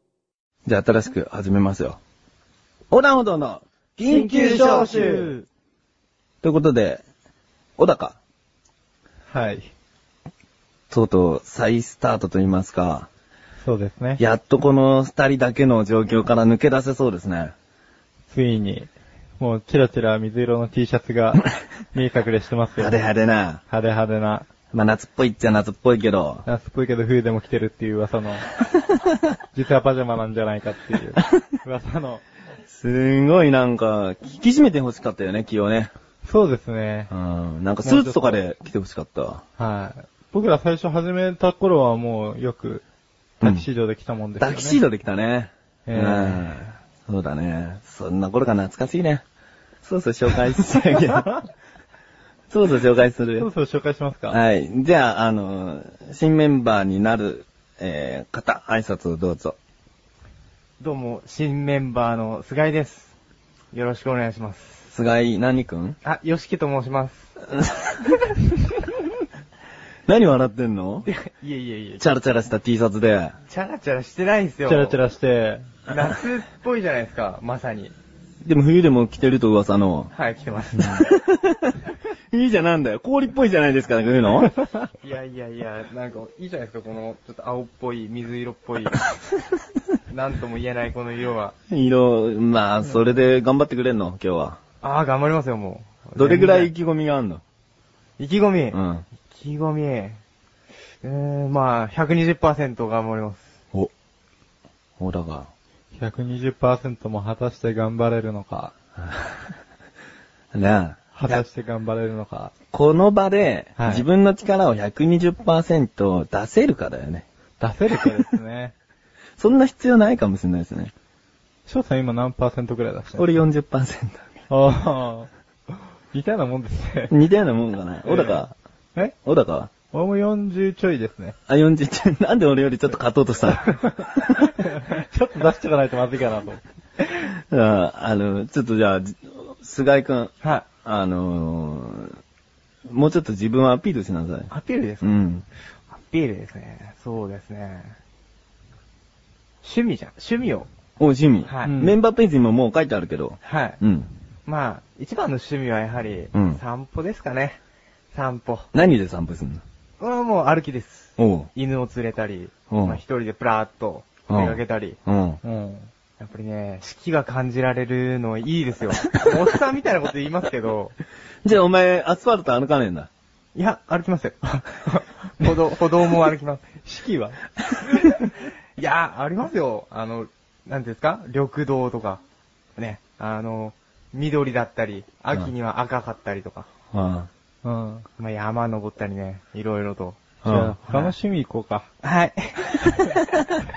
じゃあ新しく始めますよ。横断歩道の緊急招集ということで、小高、はい。とうとう再スタートと言いますか、そうですね。やっとこの二人だけの状況から抜け出せそうですね。ついに、もうチラチラ水色の T シャツ が見え隠れしてますよ。派手派手な。派手派手な。まあ夏っぽいっちゃ夏っぽいけど、夏っぽいけど冬でも着てるっていう噂 の、実はパジャマなんじゃないかっていう噂の。すんごいなんか、引き締めて欲しかったよね、気をね。そうですねう。ん、なんかスーツとかで着て欲しかった。はい。僕ら最初始めた頃はもうよく、タキシードで来たもんですよね。タキシードドできたね。えうん。そうだね。そんな頃が懐かしいね。そうそう紹介しちゃうけ ど。そうそう紹介する そろよ。そろ紹介しますか。はい。じゃあ、あの、新メンバーになる、えー、方、挨拶をどうぞ。どうも、新メンバーの菅井です。よろしくお願いします。菅井何くんあ、よしきと申します。何笑ってんのいえいえいえ。チャラチャラした T シャツで。チャラチャラしてないんですチよ。ャラチャラして、ラ。夏っぽいじゃないですか、まさに。でも冬でも着てると噂 の。はい、来てます。いいじゃんなんだよ。氷っぽいじゃないですか、こういう の。いやいやいや、なんか、いいじゃないですか、この、ちょっと青っぽい、水色っぽ い。なんとも言えないこの色は。色、まあ、それで頑張ってくれんの、今日は。あー、頑張りますよ、もう。どれぐらい意全気込みがあんの然意気込み、うん。意気込み。えー、まあ、120%頑張ります。お。お、だが。 120%も果たして頑張れるのか、ねえ。果たして頑張れるのか。この場で、はい自分の力を120%出せるかだよね。出せるかですね。そんな必要ないかもしれないですね。翔さん今何パーセントくらい出してる俺40%。ああ。似たようなもんですね。似たようなもんか な。小高、え小高は俺も40ちょいですね。あ、40、なんで 俺よりちょっと勝とうとしたの ちょっと出しておかないとまずいかなと。ああの、ちょっとじゃあ、じ菅井くん、はい。あのーもうちょっと自分をアピールしなさい。アピールですうか、ん。アピールですね。そうですね。趣味じゃん。趣味を。お、趣味。はいうんメンバーページにももう書いてあるけど。はい。うん。まあ、一番の趣味はやはりうん、散歩ですかね。散歩。何で散歩するのこれはもう歩きです。おう。犬を連れたり、うんまあ一人でプラーっと出かけたり。うん。うん。やっぱりね、四季が感じられるのいいです よ。おっさんみたいなこと言いますけど、じゃあお前、アスファルト歩かねえんだ。いや、歩きま すよ。歩道、歩道も歩きます。 四季はいや、ありますよ。あの、なんていうんですか緑道とか。ね。あの、緑だったり、秋には赤かったりとか。あうん。まあ、山登ったりね、いろいろと。じゃあ、他の趣味行こうか。はい。